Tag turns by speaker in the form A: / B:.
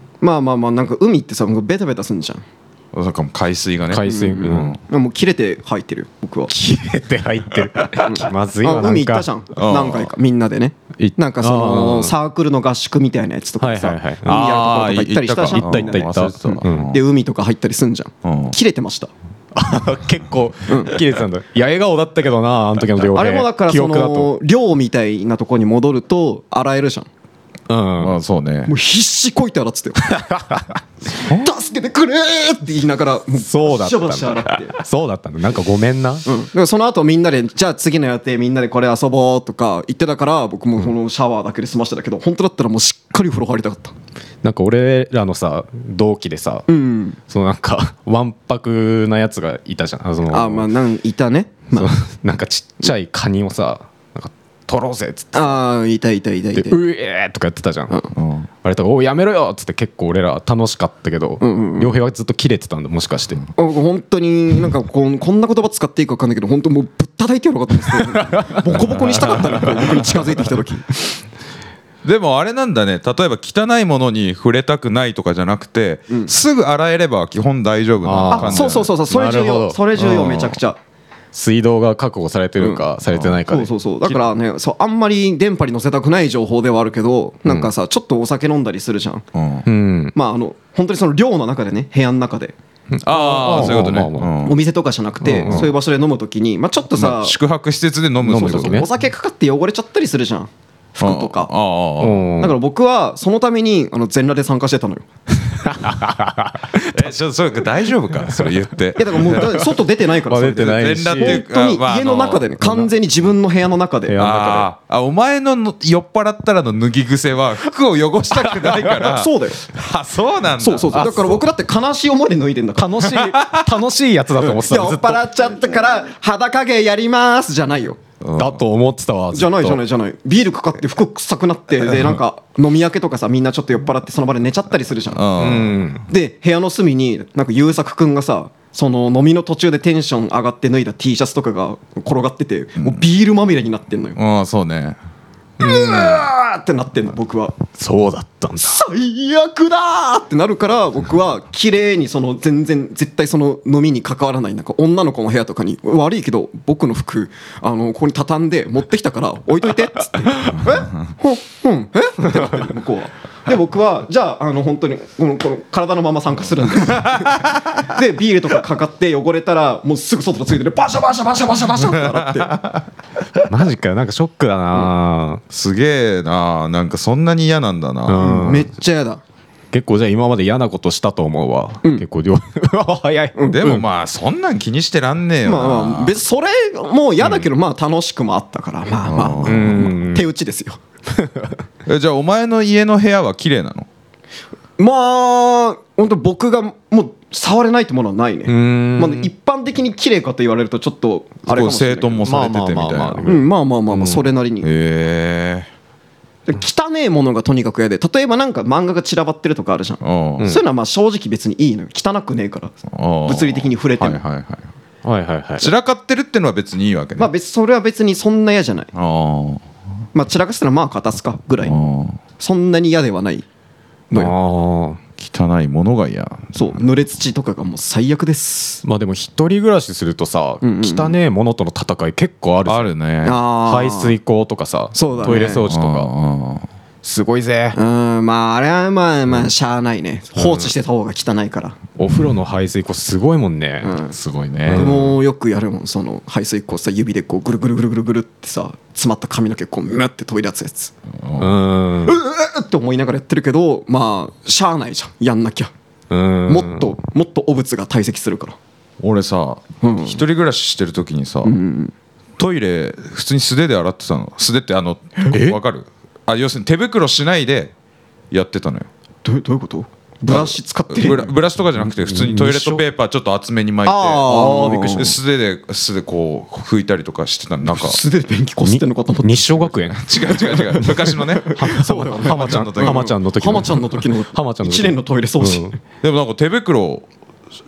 A: まあまあまあなんか海ってさベタベタすんじゃん
B: なんかもう海水がね
C: 海水、うん
B: うん
A: もう切れて吐いてる僕は
C: 切れて入ってる気まずい
A: あ
C: わなんか
A: 海行ったじゃん
B: あー
A: 何回かみんなでね
C: い
A: なんかそ
C: あー
A: のサークルの合宿みたいなやつとかでさ
C: はい
A: 海
C: はいはい
A: あるところとか行ったりしたじゃん
C: あー行った行った行っ
B: うん
C: た
B: 忘れてた
C: うん
B: わ
A: で海とか入ったりすんじゃ
B: うん
A: ん切れてました
C: 結構切れてたんだ、いや笑顔だったけどなあの時の両
A: あれもだから
C: 記
A: そ
C: 憶だと
A: の寮みたいなとこに戻ると洗えるじゃん
C: うん、
B: まあそうね
A: もう必死こいて洗ってたよ 助けてくれーって言いながらもう
C: そうだった
A: しょ
C: んだ
A: ばし洗って
C: そうだったんだなんかごめんな、
A: うん、だからその後みんなでじゃあ次の予定みんなでこれ遊ぼうとか言ってたから僕もこのシャワーだけで済ましただけど本当だったらもうしっかり風呂入りたかった
C: なんか俺らのさ同期でさ、
A: うん
C: そのなんか わんぱくなやつがいたじゃんあその
A: あまあなんいたね、ま
C: そうなんかちっちゃいカニをさなんか取ろうぜっつっ
A: あ、あーいたいたいたい
C: て
A: た
C: 「うえ!」とかやってたじゃん、
B: うん
C: あれとか「おいやめろよ!」っつって結構俺ら楽しかったけど、両平はずっとキレてたんだもしかして、
A: あ僕本当になんかこんこんな言葉使っていいか分かんないけど本当もうぶったたいてやろうかと思 ってボコボコにしたかったなこう僕に近づいてきた時
B: でもあれなんだね例えば汚いものに触れたくないとかじゃなくて、すぐ洗えれば基本大丈夫な
C: あ
B: 感
A: あ
B: じだ
A: そ
B: ね
A: うそうそうそうそれ重
C: なるほど
A: 要それ重要
B: うん
A: めちゃくちゃ
C: 水道が確保されてるかされてないか
A: そ
C: で
A: うそうそうだからねそうあんまり電波に乗せたくない情報ではあるけどなんかさちょっとお酒飲んだりするじゃん
B: うん
C: うん
A: まああの本当にその寮の中でね部屋の中で
B: ああそういうことね
C: まあまあま
B: うん
A: お店とかじゃなくて、
C: うんうん
A: そういう場所で飲むときに、まあ、ちょっとさ、
B: まあ宿泊施設で飲む
C: 飲む
B: そうそうそう
C: 時ね
A: お酒かかって汚れちゃったりするじゃん服と
B: あ
A: か
B: あああ
C: うん
A: だから僕はそのためにあの全裸で参加してたのよ
B: えちょそうか大丈夫 かそれ言って
A: いや だからもうだ外出てないから
C: まあ
A: それ
C: 出てないし
B: 全裸っていうか
A: 本当に
B: まああ
A: 家の中でね完全に自分の部屋の中で
C: 部屋
B: あーあお前のの酔っ払ったらの脱ぎ癖は服を汚したくないから
A: そうだよ
B: あそうなんだ
A: そうそうそうだから僕だって悲しい思いで脱いでんだから
C: 楽しい楽しいやつだと思って
A: 酔
C: た
A: っ
C: ずっと
A: 払っちゃったから裸芸やりますじゃないよ
C: だと思ってたわずっ
A: じゃ
C: と
A: ないじゃないじゃないビールかかって服臭くなってでなんか飲み明けとかさみんなちょっと酔っ払ってその場で寝ちゃったりするじゃん
B: うん
C: うん
A: で部屋の隅になんか優作くんがさその飲みの途中でテンション上がって脱いだ T シャツとかが転がってて、もうビールまみれになってんのよ、
B: うんそうね
A: あーってなってんの僕は
C: そうだったんだ
A: 最悪だーってなるから僕は綺麗にその全然絶対その飲みに関わらないなんか女の子の部屋とかに悪いけど僕の服あのここに畳んで持ってきたから置いといてっ つってえほうんえってなってる向こうはで僕はじゃああの本当にこのこの体のまま参加するんで でビールとかかかって汚れたらもうすぐ外のついてるバシャバシャバシャバシャバシャって洗って
C: マジかよなんかショックだな
B: すげえななんかそんなに嫌なんだな
C: うん
A: めっちゃ嫌だ
C: 結構じゃあ今まで嫌なことしたと思うわ結構量 早い
B: でもまあそんなん気にしてらんねえよな
A: まあまあ別にそれも嫌だけどまあ楽しくもあったからまあまあまあ
C: うん
A: 手打ちですよ
B: えじゃあお前の家の部屋は綺麗なの
A: まあ本当僕がもう触れないってものはないね
C: ん
A: まあ、一般的に綺麗かと言われるとちょっとあれかもしれない
B: 整頓もされててみたいな、
C: まあまあまあまあ
A: うん、まあまあまあまあそれなりに、
B: へえ
A: で汚えものがとにかく嫌で例えばなんか漫画が散らばってるとかあるじゃん、
B: うん
A: そういうのはまあ正直別にいいのよ汚くねえから
B: 物
A: 物理的に触れても、
B: はいはいはい
C: はいはいはい
B: 散らかってるってのは別にいいわけね、
A: まあ別それは別にそんな嫌じゃない
B: あー
A: まあ散らかしたらまあ片すかぐらい
B: あー
A: そんなに嫌ではないのよ
C: ああ
B: 汚いものが嫌
A: そう濡れ土とかがもう最悪です
C: まあでも一人暮らしするとさ
A: うんうん
C: 汚えものとの戦い結構あるじゃん
B: あるね
A: あー
C: 排水口とかさ
A: そうだね
C: トイレ掃除とか
B: あー
C: すごいぜ
A: うんまああれはまあまあしゃあないね放置してた方が汚いから、
C: お風呂の排水口すごいもんね
A: うん
B: あーすごいね、
A: 僕もよくやるもんその排水口さ指でこうぐるぐるぐるぐるぐるってさ詰まった髪の毛こうムって飛び出すやつ
C: う
A: う
C: ん
A: って思いながらやってるけどまあしゃあないじゃんやんなきゃ
C: うん
A: もっともっと汚物が堆積するから
B: 俺さ、
A: うん
B: 一人暮らししてる時にさ、
A: うん
B: トイレ普通に素手で洗ってたの素手ってあの
C: え
B: わかるあ要するに手袋しないでやってたのよ
A: どうどういうことブラシ使ってる
B: ブラブラシとかじゃなくて普通にトイレットペーパーちょっと厚めに巻いて
A: あーびっくりした
B: 素手で素手でこう拭いたりとかしてたのなんか
A: 素手で便器こすってんのかと思って
C: 日照学園
B: 違う違う 違う昔のね
C: 浜ちゃんの時浜ちゃんの時
A: 浜ちゃんの時の
C: 浜ちゃんの時
A: 一連のトイレ掃除、
C: うん
B: でもなんか手袋